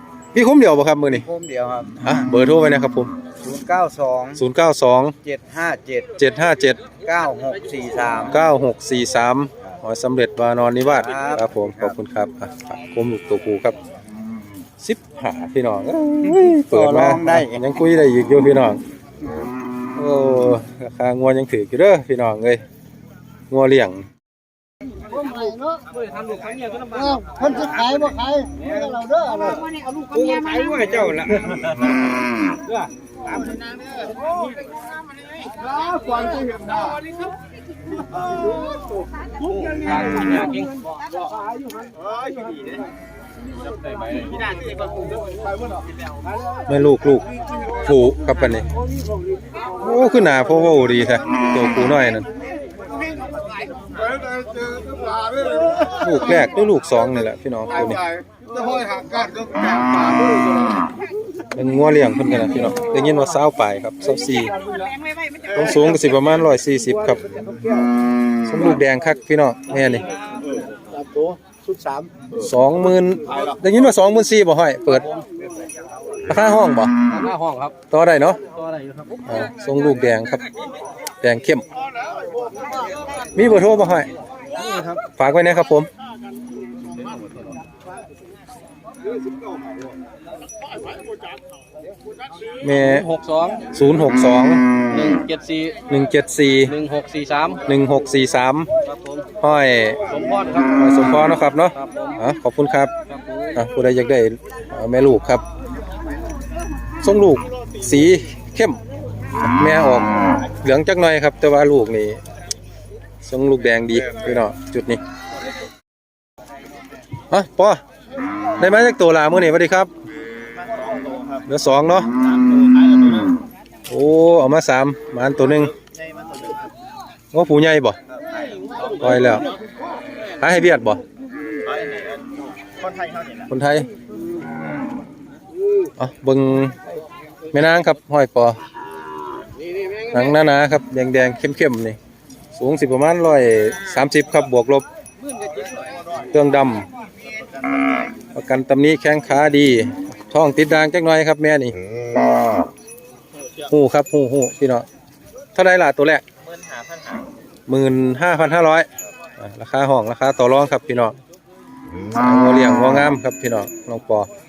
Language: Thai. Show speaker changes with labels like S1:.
S1: มีคุ้มเดียวบ่ครับมือนี้
S2: โคมเดียวครับ
S1: อะเบอร์โทรไว้นะครับผม
S2: ศูนย์เก้าสอง
S1: ศูนย์เก้าสอง
S2: เจ็ดห้าเจ็ด
S1: เจ็ดห้าเจ็ด
S2: เก้าหกสี่สาม
S1: เก้าหกสี่สามหอยสำเร็จวานอนนิวาส
S2: ครับ
S1: ครับผม
S2: ครั
S1: ขอบบคุณครับอะฝากคุ้มลูกตัวกูครับสิบหาพี่น้องเอ้ยเปิดมายังคุยได้อีกอยู่พี่น้องโอ้ราคางวยังถืออยู่เด้อพี่น้องเอ้ย งัวเลี้ยง
S3: เพิ่นจะขายบ่ขายเราเด้อ
S2: กูขายด้วยเจ้าละ
S1: แม่ลูกลูกผูครับกันนี่โอ้ขึ้นหนาพ่อว่าดีแท้ตัวกูน้อยนั่น ลูกแรกด้วยลูกสองนี่แหละพี่น้องตัวนี้
S4: จะห้อยห่างกันก็แก่ปลาไม่รู้จะ
S1: เป็นงัวเลี้ยงเพิ่นกันนะพี่น้องได้ยินว่าสาวปลายครับสาวสี่
S5: แรงไว้ไว้มันจะ
S1: ต้องสูงก็สิประมาณ140ครับสมลูกแดงคักพี่น้องแม่นี่
S3: ตัวชุดสาม
S1: 20,000ได้ยินว่า24,000บ่ห้อยเปิดราคาห้องบ่
S3: หน้าห้องครับ
S1: ต่อได้เนาะ
S3: ตัวอะไรอยู่ครับ
S1: อ่าทรงลูกแดงครับ แดงเข้ม มีเบอร์โทรบ่ห้อย
S3: นี่ครับ
S1: ฝากไว้นะครับผม แม่
S3: หกสอง
S1: ศูนย์หกสอง
S3: หนึ่งเจ็ดสี่
S1: หนึ่งเจ็ดสี่
S3: หนึ่งหกสี่สาม
S1: หนึ่งหกสี่สาม
S3: ครับผม
S1: ห้อย
S3: สมพรครับ
S1: ห้อยสมพรเนาะครับเนาะ
S3: ครับผม
S1: อะขอบคุณครับ
S3: ครับผม
S1: อะผู้ใดอยากได้เอาแม่ลูกครับทรงลูกสีเข้ม แม่ออกเหลืองจักหน่อยครับ แต่ว่าลูกนี่ ทรงลูกแดงดีพี่น้องจุดนี้อะปอได้ไหมจากตัวลามื่อนี้สวัสดีครับเหลือสองเนาะโอ้เอามาสามมาอันตัวหนึ่งว่าผูใหญ่บ่ปล่อยแล้วหาให้เบียดบ่
S2: คนไทยเขาเนี่ย
S1: คนไทยเอะเบิ่งแม่นางครับห้อยปอหนังหนาๆครับแดงๆเข้มๆนี่ สูงสิประมาณร้อยสามสิบครับบวกลบเครื่องดำประกันตำนี้แข้งขาดีท้องติดดางจักหน่อยครับแม่นี่หูครับหูหูพี่น้องเท่าไรล่ะตัวแรกหมื่นห้าพันห้าร้อยราคาห้องราคาต่อรองครับพี่น้องสายงัวเลี้ยงงัวงามครับพี่น้องน้องปอ